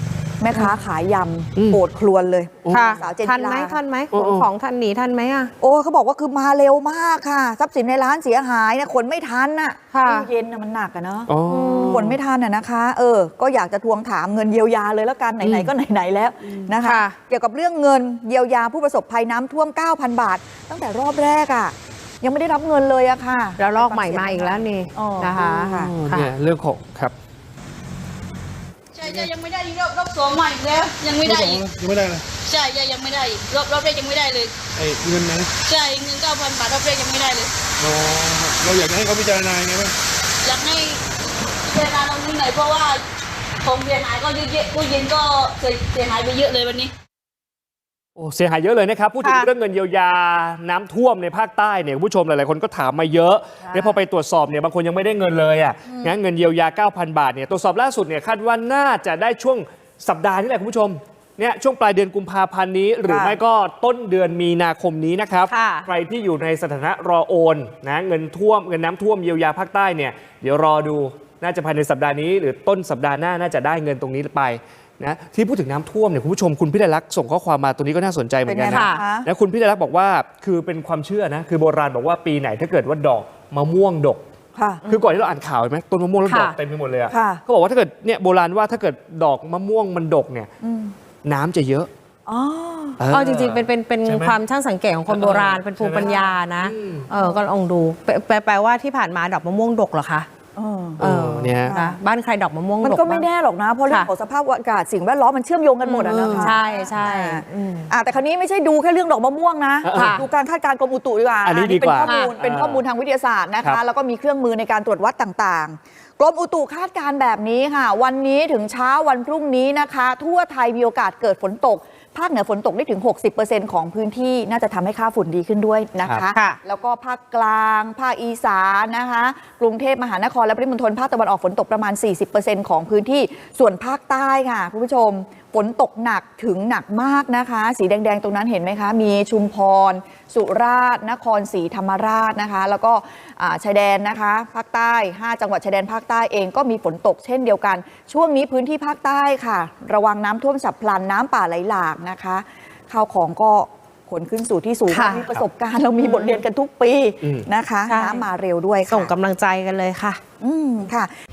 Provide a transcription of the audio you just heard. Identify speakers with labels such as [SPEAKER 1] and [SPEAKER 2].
[SPEAKER 1] แม่ค้าขายย
[SPEAKER 2] อืมำ
[SPEAKER 1] โกรธครวนเลย
[SPEAKER 3] ค่ะ
[SPEAKER 1] สาวเจน
[SPEAKER 3] ทัน
[SPEAKER 1] จิ
[SPEAKER 3] ไหม
[SPEAKER 1] ลา
[SPEAKER 3] ทันไหม
[SPEAKER 2] โอ้
[SPEAKER 3] ขน
[SPEAKER 2] โอ้
[SPEAKER 3] ของทันหนีทันไหมอะ
[SPEAKER 1] โอ้เขาบอกว่าคือมาเร็วมากค่ะ ทรัพย์สินในร้านเสียหายนะขนไม่ทันน่ะ
[SPEAKER 3] ค่ะ
[SPEAKER 1] ตู้เย็นน่ะมันหนักอะเนาะ
[SPEAKER 2] อ๋อ
[SPEAKER 1] ขนไม่ทันน่ะนะคะ เออ ก็อยากจะทวงถามเงินเยียวยาเลยแล้วกันไหนๆก็ไหนๆแล้วนะคะ
[SPEAKER 3] ค่ะ
[SPEAKER 1] เกี่ยวกับเรื่องเงินเยียวยาผู้ประสบภัยน้ำท่วม 9,000 บาท ตั้งแต่รอบแรกอะยังไม่ได้รับเงินเลยอะค่ะ
[SPEAKER 3] แล้วลอกใหม่มาอีกแล้วนี่
[SPEAKER 1] อ๋อ
[SPEAKER 3] นะคะ
[SPEAKER 1] ค่ะ
[SPEAKER 3] ค่ะ
[SPEAKER 2] เนี่ยเรื่องของครับ
[SPEAKER 4] ใช่ใช่ยังไม่ได้อีกรอบรอบสองมาอีกแล้ว ยังไม่ได้อีก
[SPEAKER 5] ยังไม่ได้เลย
[SPEAKER 4] ใช่ใช่ยังไม่ได้อีกรอบรอบแรกยังไม่ได้เลย
[SPEAKER 5] ไอ้เงินนั้น
[SPEAKER 4] ใช่เงินเก้าพันบาทรอบแรกยังไม่ได้เลย
[SPEAKER 5] เราเราอยากจะให้เขาพิจารณาไงบ้าง
[SPEAKER 4] อยากให้พิจารณาตรงนี้หน่อยเพราะว่าของเสียหายก็เยอะแยะตู้เย็นก็เสียเสียหายไปเยอะเลยวันนี้
[SPEAKER 2] โอ้เสียหายเยอะเลยนะครับพูดถึง
[SPEAKER 3] ค่ะ
[SPEAKER 2] เรื่องเงินเยียวยาน้ำท่วมในภาคใต้เนี่ยคุณผู้ชมหลายๆคนก็ถามมาเยอะแล้วพอไปตรวจสอบเนี่ยบางคนยังไม่ได้เงินเลยอะงั้นเงินเยียวยา 9,000 บาทเนี่ยตรวจสอบล่าสุดเนี่ยคาดว่าน่าจะได้ช่วงสัปดาห์นี้แหละคุณผู้ชมเนี่ยช่วงปลายเดือนกุมภาพันธ์นี้ หรือ
[SPEAKER 1] ค่ะ
[SPEAKER 2] ไม่ก็ต้นเดือนมีนาคมนี้นะครับ
[SPEAKER 3] ค่ะ
[SPEAKER 2] ใครที่อยู่ในสถานะรอโอนนะเงินท่วมเงินน้ำท่วมเยียวยาภาคใต้เนี่ยเดี๋ยวรอดูน่าจะภายในสัปดาห์นี้ หรือต้นสัปดาห์หน้าน่าจะได้เงินตรงนี้ไป นะที่พูดถึงน้ำท่วมเนี่ยคุณผู้ชมคุณพิไดลักษณ์ส่งข้อความมาตัวนี้ก็น่าสนใจเหมือนกัน
[SPEAKER 1] เป็นไง
[SPEAKER 2] นะ
[SPEAKER 1] บ้างคะ
[SPEAKER 2] แล้วคุณพิไดลักษณ์บอกว่าคือเป็นความเชื่อนะคือโบราณบอกว่าปีไหนถ้าเกิดว่าดอกมะม่วงดก
[SPEAKER 1] ค่ะ
[SPEAKER 2] คือก่อนที่เราอ่านข่าวเห็นไหมต้นมะม่วงแล้วดอก
[SPEAKER 3] ค่ะ
[SPEAKER 2] เต็มไปหมดเลยอะ
[SPEAKER 1] ค่ะ
[SPEAKER 2] เขาบอกว่าถ้าเกิดเนี่ยโบราณว่าถ้าเกิดดอกมะม่วงมันดกเนี่ยน้ำจะเยอะ
[SPEAKER 1] อ๋อ
[SPEAKER 3] เอาจริงๆ เป็นเป็นเป็น
[SPEAKER 2] ใช่ไหม
[SPEAKER 3] ความช่างสังเกตของคนโบราณ
[SPEAKER 2] เออ
[SPEAKER 3] เป็นภูมิปัญญานะ
[SPEAKER 2] อืม
[SPEAKER 3] เออ ก็ลองดูแปลแปลแปลว่าที่ผ่านมาดอกมะม่วงดกเหรอคะ
[SPEAKER 1] เออ
[SPEAKER 2] เออเนี่ย
[SPEAKER 3] นะบ้านใครดอกมะม่วง
[SPEAKER 1] มัน
[SPEAKER 3] ดก
[SPEAKER 1] ก็ไม่
[SPEAKER 3] บ้าง
[SPEAKER 1] แน่หรอกนะ เพราะเรื่อง
[SPEAKER 3] ค่ะ
[SPEAKER 1] ของสภาพอากาศสิ่งแวดล้อมมันเชื่อมโยงกันหมดอะนะคะ
[SPEAKER 3] ใช่ใช่
[SPEAKER 1] อ่า
[SPEAKER 3] อืม
[SPEAKER 1] อะแต่คราวนี้ไม่ใช่ดูแค่เรื่องดอกมะม่วงนะ
[SPEAKER 3] ค่ะ
[SPEAKER 1] ดูการคาดการณ์กรมอุตุดีกว่า
[SPEAKER 2] อันนี้
[SPEAKER 1] อั
[SPEAKER 2] ดีกว่า
[SPEAKER 1] เป็นข้อมูล
[SPEAKER 2] ค่ะ
[SPEAKER 1] เป็นข้อมูลทางวิทยาศาสตร์นะ
[SPEAKER 2] ครั
[SPEAKER 1] คะ
[SPEAKER 2] บ
[SPEAKER 1] แล้วก็มีเครื่องมือในการตรวจวัดต่างๆ กรมอุตุคาดการณ์แบบนี้ค่ะ วันนี้ถึงเช้าวันพรุ่งนี้นะคะ ทั่วไทยมีโอกาสเกิดฝนตก ภาคเหนือฝนตกได้ถึง 60%ของพื้นที่น่าจะทำให้ค่าฝุ่นดีขึ้นด้วยนะ
[SPEAKER 2] ครั
[SPEAKER 1] คะ
[SPEAKER 2] บ
[SPEAKER 3] ค่ะ
[SPEAKER 1] แล้วก็ภาคกลาง ภาคอีสานนะคะ กรุงเทพมหานครและปริมณฑลภาคตะวันออกฝนตกประมาณ 40%ของพื้นที่ส่วนภาคใต้ค่ะคุณผู้ชมฝ นตกหนักถึงหนักมากนะคะ สีแดง ๆ ตรงนั้นเห็นไหมคะ มีชุมพร สุราษฎร์นครศรีธรรมราชนะคะ แล้วก็อ่าชายแดนนะคะภาคใต้ 5 จังหวัดชายแดนภาคใต้เองก็มีฝนตกเช่นเดียวกัน ช่วงนี้พื้นที่ภาคใต้ค่ะ ระวังน้ำท่วมฉับพลันน้ำป่าไหลหลากนะคะข้าวของก็ขนขึ้นสู่ที่สูง
[SPEAKER 3] ค่ะ
[SPEAKER 1] มีประสบการณ์เรามีบทเรียนกันทุกปี
[SPEAKER 2] อืม
[SPEAKER 1] นะคะ
[SPEAKER 3] ใช่
[SPEAKER 1] น้ำมาเร็วด้วยค่ะ
[SPEAKER 3] ส่งกำลังใจกันเลยค่ะ
[SPEAKER 1] อืมค่ะ